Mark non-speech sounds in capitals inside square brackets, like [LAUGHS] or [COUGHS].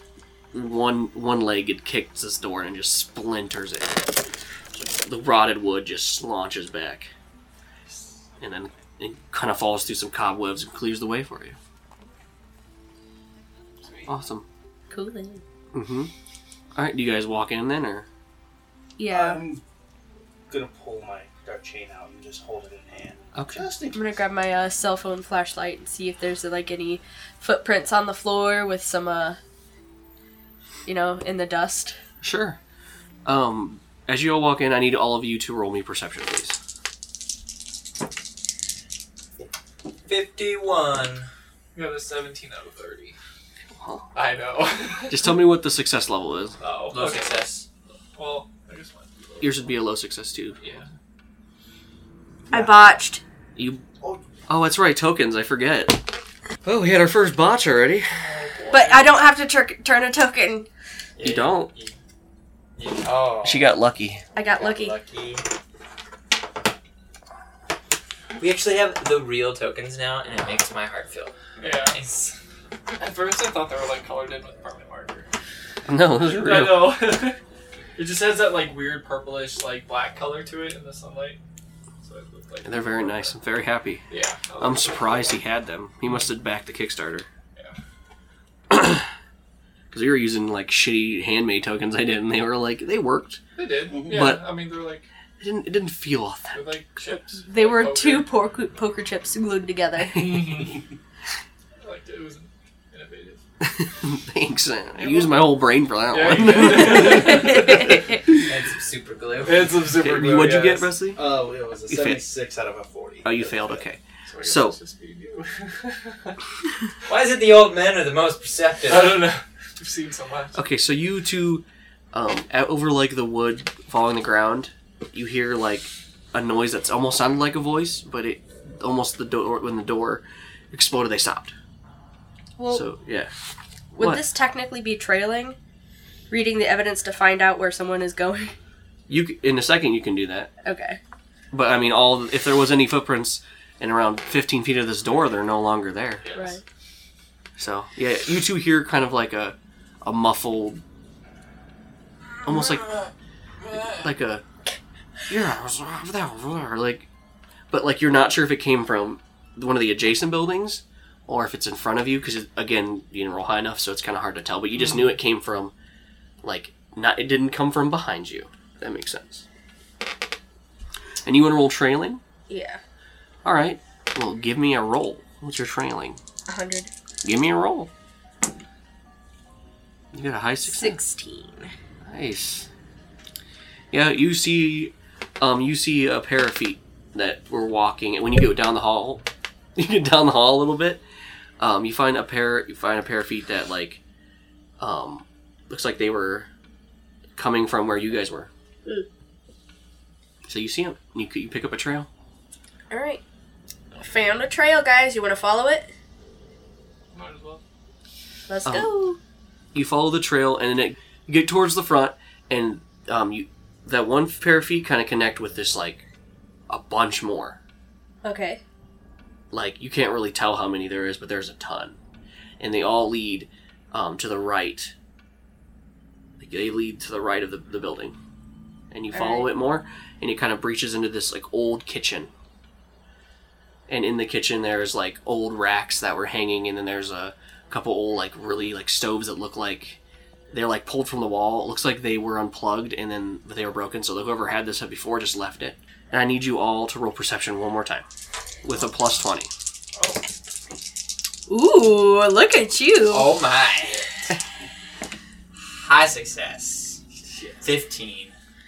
one one legged kicks this door and just splinters it. The rotted wood just launches back, and then it kind of falls through some cobwebs and clears the way for you. Awesome. Cool. Mm-hmm. All right, do you guys walk in then, or Yeah. I'm Um, gonna pull my dart chain out and just hold it in hand. okay? Just in I'm gonna grab my uh, cell phone flashlight and see if there's uh, like any footprints on the floor with some, uh, you know, in the dust. Sure. Um, as you all walk in, I need all of you to roll me perception, please. 51. You got a 17 out of 30. Wow. I know. [LAUGHS] Just tell me what the success level is. oh, Low okay. success. Well, I just want to Yours would be a low success too. Yeah. I botched. You. Oh. Oh, that's right, tokens. I forget. Oh, we had our first botch already. But I don't have to tur- turn a token. You don't. You, you- oh. She got lucky. [LAUGHS] I got lucky. lucky. We actually have the real tokens now, and it makes my heart feel Yeah. nice. At first, I thought they were like colored in with permanent marker. No, this is I real. know. [LAUGHS] it just has that like weird purplish, like black color to it in the sunlight. So it looked like. They're very nice. I'm very happy. Yeah. I'm surprised he had them. He must have backed the Kickstarter. Yeah. [COUGHS] Because we were using like shitty handmade tokens I did, and they were like they worked. They did. Yeah. But- I mean, they're like It didn't. It didn't feel authentic. they're like chips. They like were poker. two poker, poker chips glued together. [LAUGHS] [LAUGHS] Mm-hmm. I liked it. It was innovative. Thanks. uh, I used my whole brain for that Yeah, one. you [LAUGHS] did. And some super glue. It's some super glue. What'd you yes. get, Wesley? Oh, it was a You failed. seventy-six out of a forty. Oh, you failed. Okay. I guess So- it's just me and you. Why is it the old men are the most perceptive? [LAUGHS] I don't know. We've seen so much. Okay. So you two, um, out over like the wood following the ground, you hear like a noise that's almost sounded like a voice, but it almost the door when the door exploded, they stopped. Oh. Well, so yeah. would what? this technically be trailing? Reading the evidence to find out where someone is going? [LAUGHS] You c- in a second you can do that, okay. but I mean all if there was any footprints in around 15 feet of this door, they're no longer there. Yes. Right. So yeah, you two hear kind of like a a muffled, almost like like a yeah like, but like you're not sure if it came from one of the adjacent buildings or if it's in front of you because again you didn't roll high enough, so it's kind of hard to tell. But you just knew it came from like not it didn't come from behind you. If that makes sense. And you want to roll trailing? Yeah. All right. Well, give me a roll. What's your trailing? 100. Give me a roll. You got a high success. 16. Nice. Yeah, you see, um, you see a pair of feet that were walking, and when you go down the hall, [LAUGHS] you get down the hall a little bit. Um, you find a pair, you find a pair of feet that like, um, looks like they were coming from where you guys were. So you see them, you, c- you pick up a trail. Alright. Found a trail, guys. You want to follow it? Might as well. Let's Um, go. you follow the trail and then it, you get towards the front and um, you that one pair of feet kind of connect with this like a bunch more Okay. like you can't really tell how many there is but there's a ton and they all lead um, to the right like they lead to the right of the, the building and you follow it more and it kind of breaches into this like old kitchen and in the kitchen there's like old racks that were hanging and then there's a couple old like really like stoves that look like they're like pulled from the wall it looks like they were unplugged and then but they were broken so whoever had this before just left it and i need you all to roll perception one more time with a plus 20 Ooh, look at you. Oh my. High success. 15.